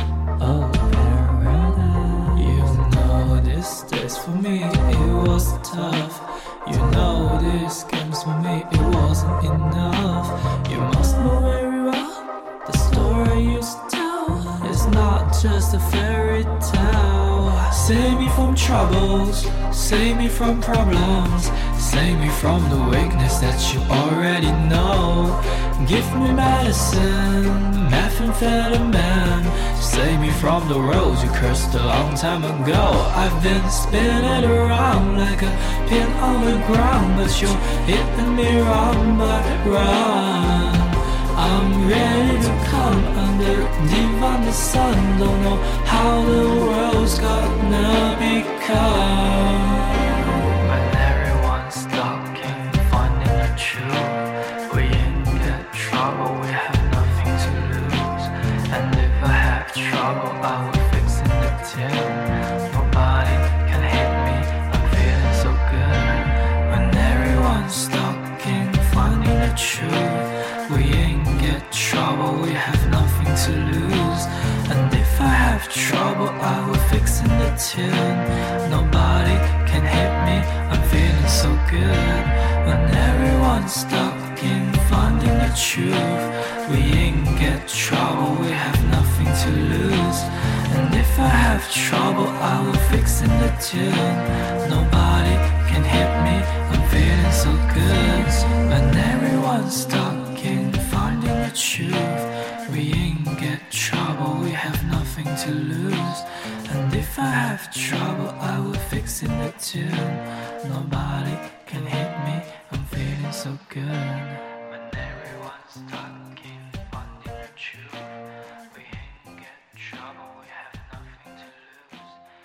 Oh, paradise. You know this days for me, it was tough. You know this games for me, it wasn't enough. You must know where you are. The story you tell is not just a fairy tale. Save me from troubles, save me from problems, save me from the weakness that you already know. Give me medicine, methamphetamine, save me from the roads you cursed a long time ago. I've been spinning around like a pin on the ground, but you're hitting me wrong, but wrong. I'm ready to come under deep on the sun. Don't know how the world's gonna become. When everyone's looking, finding the truth, we in the trouble. We have nothing to lose, and if I have trouble, I will fix in the tin. Nobody can hit me. I'm feeling so good. When everyone's looking, finding the truth. We ain't get trouble, we have nothing to lose. And if I have trouble, I will fix in the tune. Nobody can hit me, I'm feeling so good. When everyone's stuck in finding the truth, we ain't get trouble, we have nothing to lose. And if I have trouble, I will fix in the tune. Nobody can hit me, I'm feeling so good. When everyone's stuck in finding the truth. We ain't get trouble, we have nothing to lose. And if I have trouble, I will fix in the tune. Nobody can hit me, I'm feeling so good.